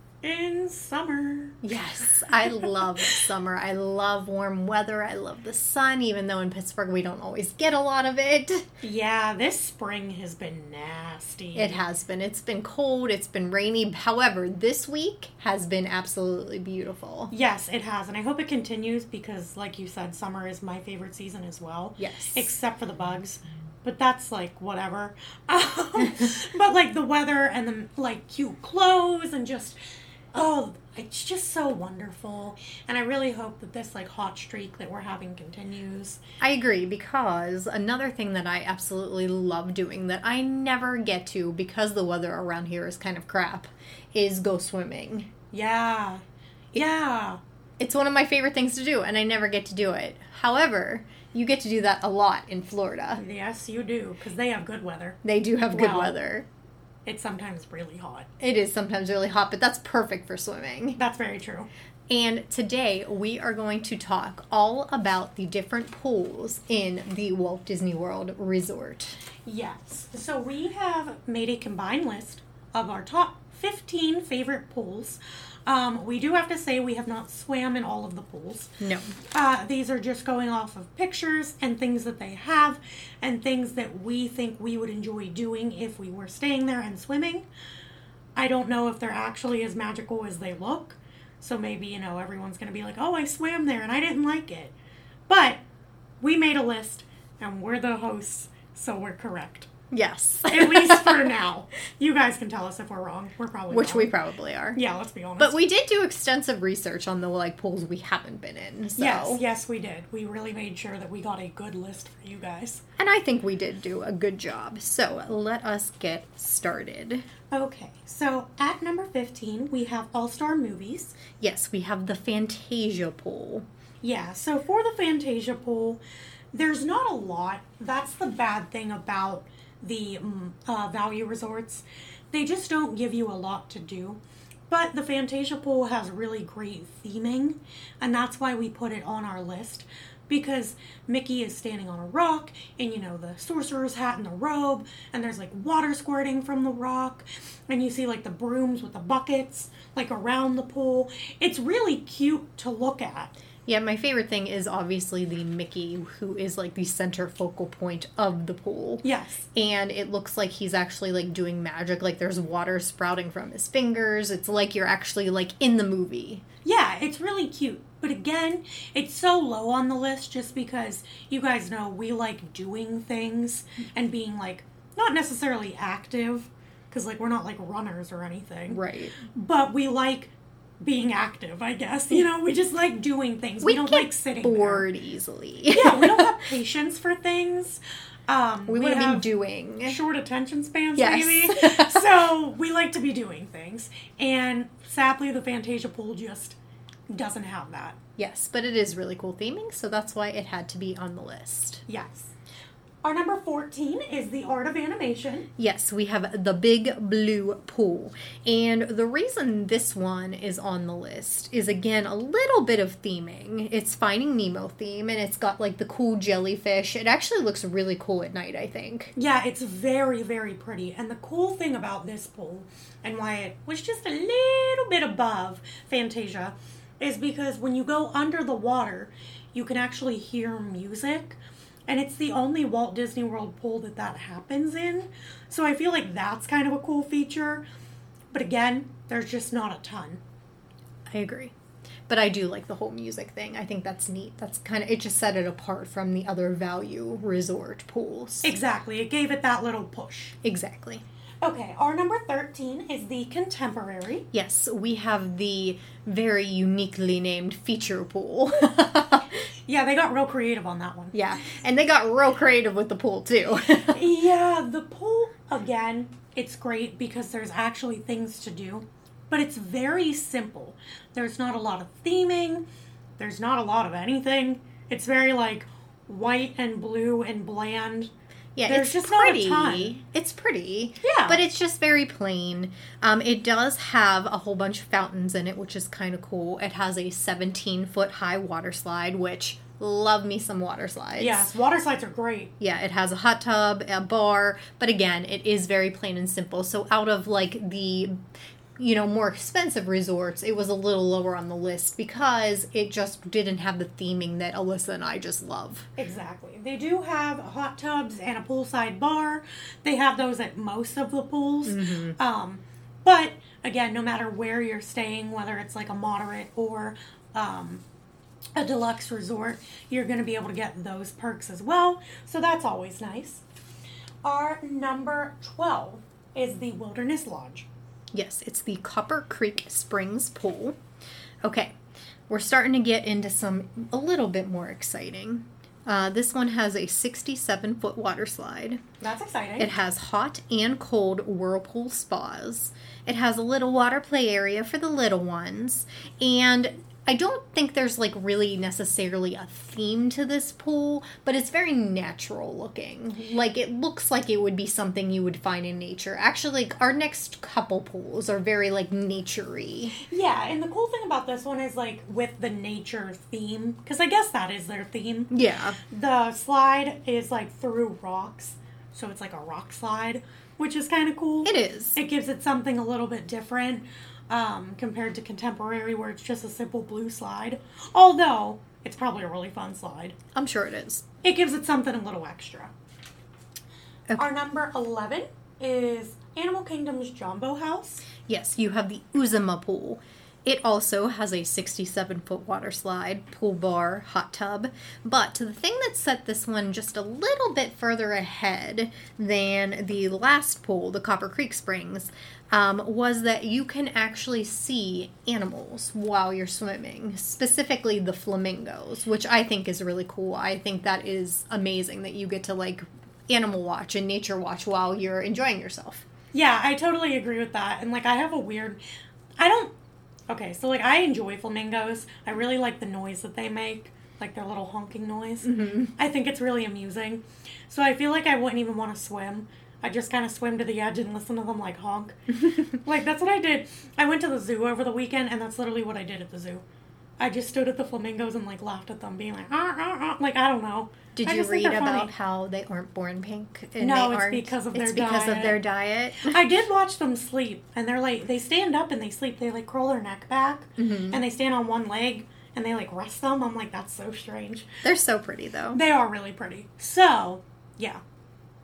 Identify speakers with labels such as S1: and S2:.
S1: in summer.
S2: Yes, I love summer. I love warm weather. I love the sun, even though in Pittsburgh we don't always get a lot of it.
S1: Yeah, this spring has been nasty.
S2: It has been. It's been cold, it's been rainy. However, this week has been absolutely beautiful.
S1: Yes, it has, and I hope it continues because, like you said, summer is my favorite season as well.
S2: Yes.
S1: Except for the bugs, but that's like whatever. Um, but like the weather and the like cute clothes and just oh, it's just so wonderful. And I really hope that this like hot streak that we're having continues.
S2: I agree because another thing that I absolutely love doing that I never get to because the weather around here is kind of crap is go swimming.
S1: Yeah, yeah.
S2: It's one of my favorite things to do and I never get to do it. However, you get to do that a lot in Florida.
S1: Yes, you do, because they have good weather.
S2: They do have good
S1: Wow.
S2: weather.
S1: It's sometimes really hot.
S2: It is sometimes really hot, but that's perfect for swimming.
S1: That's very true.
S2: And today we are going to talk all about the different pools in the Walt Disney World Resort.
S1: Yes. So we have made a combined list of our top 15 favorite pools. Um, we do have to say we have not swam in all of the pools.
S2: No.
S1: Uh, these are just going off of pictures and things that they have and things that we think we would enjoy doing if we were staying there and swimming. I don't know if they're actually as magical as they look. So maybe, you know, everyone's going to be like, oh, I swam there and I didn't like it. But we made a list and we're the hosts, so we're correct.
S2: Yes.
S1: At least for now. You guys can tell us if we're wrong. We're probably
S2: Which we
S1: wrong.
S2: probably are.
S1: Yeah, let's be honest.
S2: But we did do extensive research on the like pools we haven't been in. So.
S1: Yes, yes, we did. We really made sure that we got a good list for you guys.
S2: And I think we did do a good job. So let us get started.
S1: Okay, so at number 15, we have All Star Movies.
S2: Yes, we have the Fantasia pool.
S1: Yeah, so for the Fantasia pool, there's not a lot. That's the bad thing about the mm, uh, value resorts. They just don't give you a lot to do. But the Fantasia pool has really great theming, and that's why we put it on our list because Mickey is standing on a rock, and you know, the sorcerer's hat and the robe, and there's like water squirting from the rock, and you see like the brooms with the buckets like around the pool. It's really cute to look at.
S2: Yeah, my favorite thing is obviously the Mickey, who is like the center focal point of the pool.
S1: Yes.
S2: and it looks like he's actually like doing magic like there's water sprouting from his fingers it's like you're actually like in the movie
S1: Yeah, it's really cute. But again, it's so low on the list just because you guys know we like doing things and being like not necessarily active because like we're not like runners or anything.
S2: right
S1: But we like being active, I guess. You know, we just like doing things. We,
S2: We
S1: don't
S2: get
S1: like sitting there.
S2: bored easily
S1: Yeah, we don't have patience for things. Um,
S2: we, want to
S1: have-
S2: be doing
S1: short attention spans
S2: Yes.
S1: maybe so we like to be doing things and sadly the fantasia pool just doesn't have that
S2: yes but it is really cool theming so that's why it had to be on the list
S1: yes our number 14 is the art of animation
S2: yes we have the big blue pool and the reason this one is on the list is again a little bit of theming it's finding nemo theme and it's got like the cool jellyfish it actually looks really cool at night i think
S1: yeah it's very very pretty and the cool thing about this pool and why it was just a little bit above fantasia is because when you go under the water you can actually hear music and it's the only Walt Disney World pool that that happens in. So I feel like that's kind of a cool feature. But again, there's just not a ton.
S2: I agree. But I do like the whole music thing. I think that's neat. That's kind of it just set it apart from the other value resort pools.
S1: Exactly. It gave it that little push.
S2: Exactly.
S1: Okay, our number 13 is the contemporary.
S2: Yes, we have the very uniquely named feature pool.
S1: Yeah, they got real creative on that one.
S2: yeah, and they got real creative with the pool too.
S1: Yeah, the pool again, it's great because there's actually things to do, but it's very simple. There's not a lot of theming, there's not a lot of anything. It's very like white and blue and bland.
S2: Yeah,
S1: There's
S2: it's
S1: just not a
S2: pretty.
S1: ton.
S2: It's pretty.
S1: Yeah.
S2: But it's just very plain. Um, it does have a whole bunch of fountains in it, which is kind of cool. It has a 17 foot high water slide, which love me some water slides.
S1: yes, water slides are great.
S2: Yeah, it has a hot tub, a bar, but again, it is very plain and simple. So out of like the you know, more expensive resorts, it was a little lower on the list because it just didn't have the theming that Alyssa and I just love.
S1: Exactly. They do have hot tubs and a poolside bar. They have those at most of the pools. Um, but again, no matter where you're staying, whether it's like a moderate or um, a deluxe resort, you're going to be able to get those perks as well. So that's always nice. Our number 12 is the Wilderness Lodge.
S2: Yes, it's the Copper Creek Springs Pool. Okay, we're starting to get into some a little bit more exciting. Uh, this one has a 67 foot water slide.
S1: That's exciting.
S2: It has hot and cold whirlpool spas. It has a little water play area for the little ones. And I don't think there's like really necessarily a theme to this pool, but it's very natural looking. Like it looks like it would be something you would find in nature. Actually, like our next couple pools are very like naturey.
S1: yeah, and the cool thing about this one is like with the nature theme, because I guess that is their theme.
S2: Yeah.
S1: The slide is like through rocks, so it's like a rock slide, which is kind of cool.
S2: It is.
S1: It gives it something a little bit different um, compared to contemporary, where it's just a simple blue slide. Although it's probably a really fun slide,
S2: I'm sure it is.
S1: it gives it something a little extra.
S2: Okay.
S1: Our number eleven is Animal Kingdom's Jumbo House.
S2: Yes, you have the Uzuma pool. It also has a 67 foot water slide, pool bar, hot tub. But the thing that set this one just a little bit further ahead than the last pool, the Copper Creek Springs, um, was that you can actually see animals while you're swimming, specifically the flamingos, which I think is really cool. I think that is amazing that you get to like animal watch and nature watch while you're enjoying yourself.
S1: Yeah, I totally agree with that. And like, I have a weird. I don't. Okay, so like, I enjoy flamingos. I really like the noise that they make, like their little honking noise.
S2: Mm-hmm.
S1: I think it's really amusing. So I feel like I wouldn't even want to swim. I just kind of swim to the edge and listen to them like honk. like, that's what I did. I went to the zoo over the weekend, and that's literally what I did at the zoo. I just stood at the flamingos and like laughed at them, being like, ah, ah, ah. like I don't know.
S2: Did
S1: I
S2: you
S1: just think
S2: read
S1: they're
S2: about
S1: funny.
S2: how they aren't born pink? And
S1: No,
S2: they
S1: it's
S2: aren't-
S1: because of
S2: it's
S1: their
S2: because of
S1: diet.
S2: their diet.
S1: I did watch them sleep, and they're like they stand up and they sleep. They like curl their neck back, and they stand on one leg, and they like rest them. I'm like, that's so strange.
S2: They're so pretty though.
S1: They are really pretty. So, yeah,